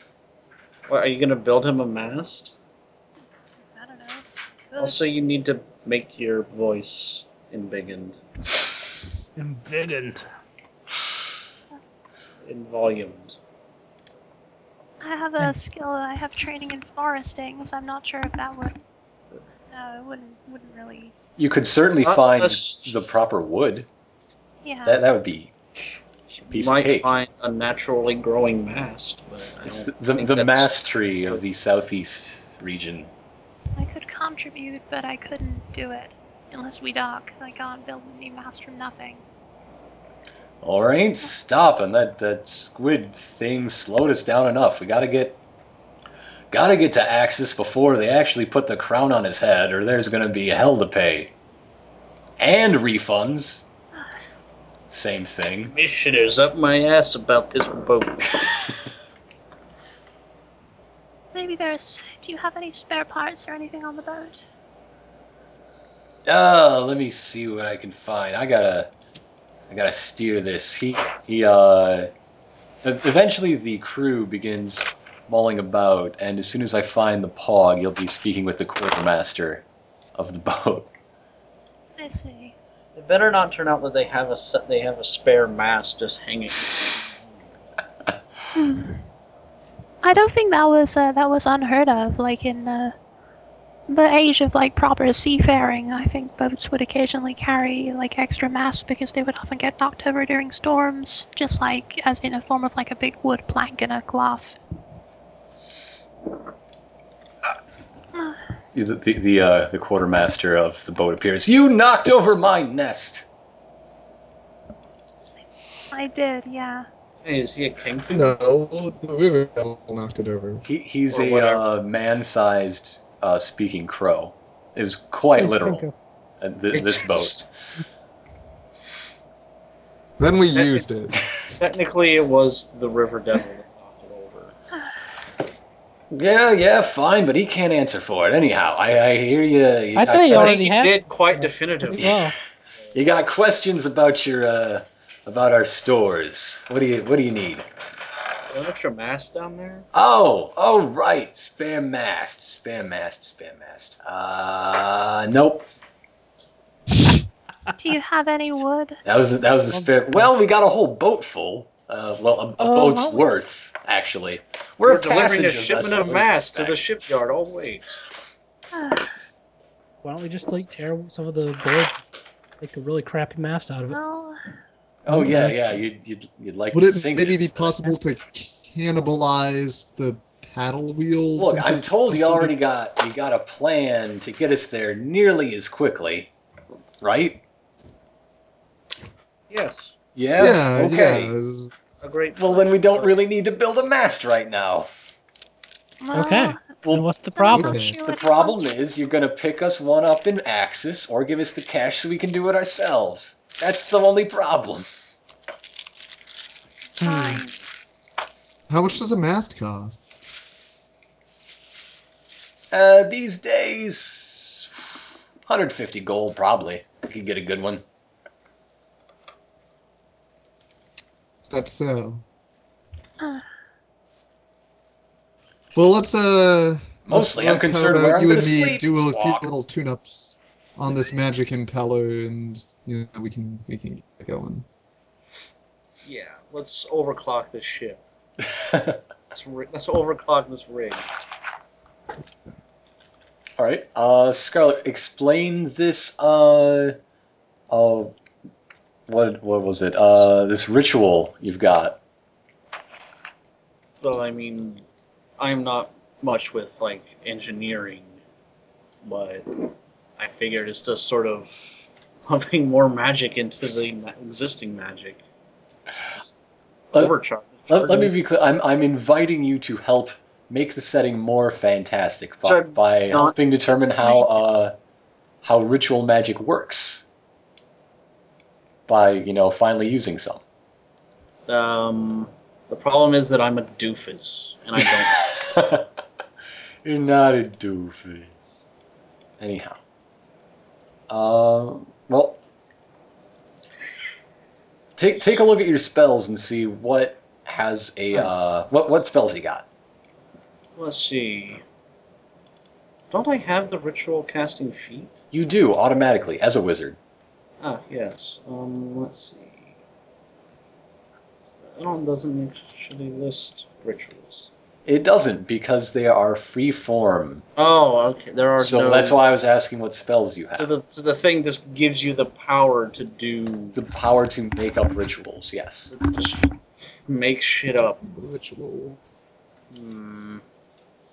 What, are you going to build him a mast? I don't know. Uh, Also, you need to make your voice embiggened Invigant. and volumed. I have a skill. I have training in floristing, so I'm not sure if that would. No, it wouldn't. Wouldn't really. You could certainly Uh, find that's- the proper wood. Yeah. That, that would be. Piece you of might cake. find a naturally growing mast, but I It's don't the, think the that's- mast tree of the southeast region. I could contribute, but I couldn't do it unless we dock. I can't build a new mask from nothing. All right, stop! And that that squid thing slowed us down enough. We gotta get, gotta get to Axis before they actually put the crown on his head, or there's gonna be hell to pay. And refunds. Same thing. Commissioner's up my ass about this boat. Maybe there's. Do you have any spare parts or anything on the boat? Uh, let me see what I can find. I gotta, I gotta steer this. He, he, uh, e- eventually the crew begins mulling about, and as soon as I find the pog, you'll be speaking with the quartermaster of the boat. I see. It better not turn out that they have a se- they have a spare mast just hanging. I don't think that was uh, that was unheard of. Like in the the age of like proper seafaring, I think boats would occasionally carry like extra masts because they would often get knocked over during storms, just like as in a form of like a big wood plank and a cloth. The, the, the, uh, the quartermaster of the boat appears. You knocked over my nest! I did, yeah. Hey, is he a kingpin? No, the river devil knocked it over. He, he's Or a whatever. uh, man-sized uh, speaking crow. It was quite He's literal. Pinko. uh, th- this boat. Then we used it. Technically, it was the river devil that knocked it over. Yeah, yeah, fine, but he can't answer for it anyhow. I, I hear you. I tell you got- already he has- did quite definitively. Well, You got questions about your uh, about our stores. What do you What do you need? An extra mass down there? Oh, oh right, spam mast, spam mast, spam mast. Uh, nope. Do you have any wood? That was that was the spam. Well, we got a whole boat full. Uh, well, a, a Uh, boat's how- worth actually. We're, We're, a delivering a passenger shipment vessel. of What do you mass to the expect? shipyard. Oh wait, Ah, why don't we just like tear some of the boards, make a really crappy mast out of it? well, Oh yeah, That's- yeah. You'd you'd, you'd like Would to it sing maybe this, be but- possible to cannibalize the paddle wheels? Look, into I'm told you some- already got you got a plan to get us there nearly as quickly, right? yes, Yeah. Yeah. okay. yeah. a great. Well, then we don't really need to build a mast right now. well, Okay. Well, and what's the then I'll problem? Okay. shoot The any problem monster. is you're gonna pick us one up in Axis or give us the cash so we can do it ourselves. That's the only problem. Fine. How much does a mast cost? Uh, these days, 150 gold probably. You could get a good one. Is that so? Ah. Well, let's uh. Mostly, let's, I'm let's- how concerned about where I'm you gonna and me sleep. do a few Squawk. little tune-ups on this magic impeller, and you know we can we can get going. Yeah, let's overclock this ship. Let's, ri- let's overclock this rig. All right, uh, Scarlet, explain this. Uh, uh, what what was it? Uh, this ritual you've got. Well, I mean, I'm not much with like engineering, but I figured it's just sort of pumping more magic into the ma- existing magic. Just Let- overcharge. Let, let me be clear. I'm I'm inviting you to help make the setting more fantastic by, So, by not- helping determine how uh, how ritual magic works. By you know finally using some. Um, the problem is that I'm a doofus, and I don't. You're not a doofus. Anyhow. Um. well. Take take a look at your spells and see what has a uh what what spells you got. Let's see. Don't I have the ritual casting feat? You do automatically as a wizard. Ah, yes. Um, let's see. That one doesn't actually list rituals. It doesn't because they are free form. Oh, okay. There are So no. that's why I was asking what spells you So have. the, so the thing just gives you the power to do The power to make up rituals. Yes. just make shit up. Ritual. Hmm.